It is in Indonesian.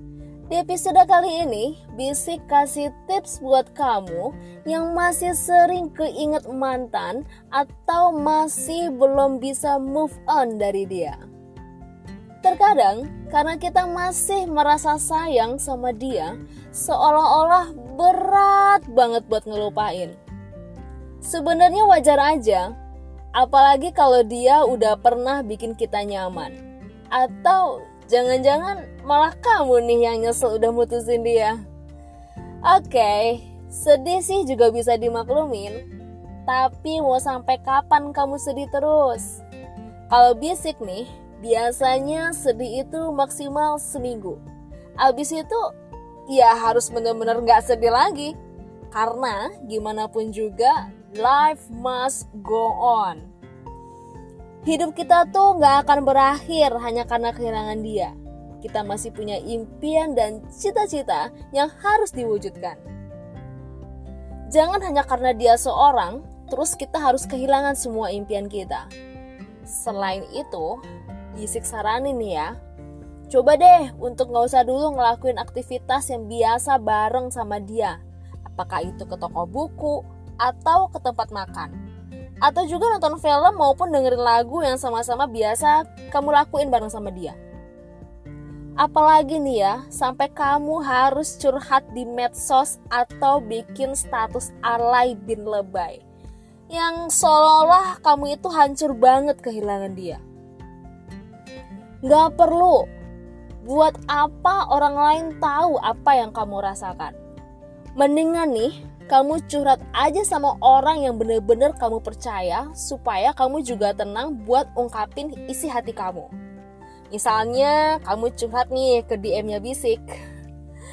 Di episode kali ini, Bisik kasih tips buat kamu yang masih sering keinget mantan atau masih belum bisa move on dari dia. Terkadang, karena kita masih merasa sayang sama dia, seolah-olah berat banget buat ngelupain. Sebenarnya wajar aja, apalagi kalau dia udah pernah bikin kita nyaman. Atau Jangan-jangan malah kamu nih yang nyesel udah mutusin dia. Oke, okay, sedih sih juga bisa dimaklumin. Tapi mau sampai kapan kamu sedih terus? Kalau bisik nih, biasanya sedih itu maksimal seminggu. Abis itu ya harus bener-bener gak sedih lagi. Karena gimana pun juga, life must go on. Hidup kita tuh gak akan berakhir hanya karena kehilangan dia. Kita masih punya impian dan cita-cita yang harus diwujudkan. Jangan hanya karena dia seorang, terus kita harus kehilangan semua impian kita. Selain itu, Bisik saranin ya, coba deh untuk gak usah dulu ngelakuin aktivitas yang biasa bareng sama dia. Apakah itu ke toko buku atau ke tempat makan atau juga nonton film maupun dengerin lagu yang sama-sama biasa kamu lakuin bareng sama dia. Apalagi nih ya, sampai kamu harus curhat di medsos atau bikin status alay bin lebay. Yang seolah-olah kamu itu hancur banget kehilangan dia. Gak perlu. Buat apa orang lain tahu apa yang kamu rasakan? Mendingan nih, kamu curhat aja sama orang yang bener-bener kamu percaya supaya kamu juga tenang buat ungkapin isi hati kamu. Misalnya kamu curhat nih ke DM-nya Bisik.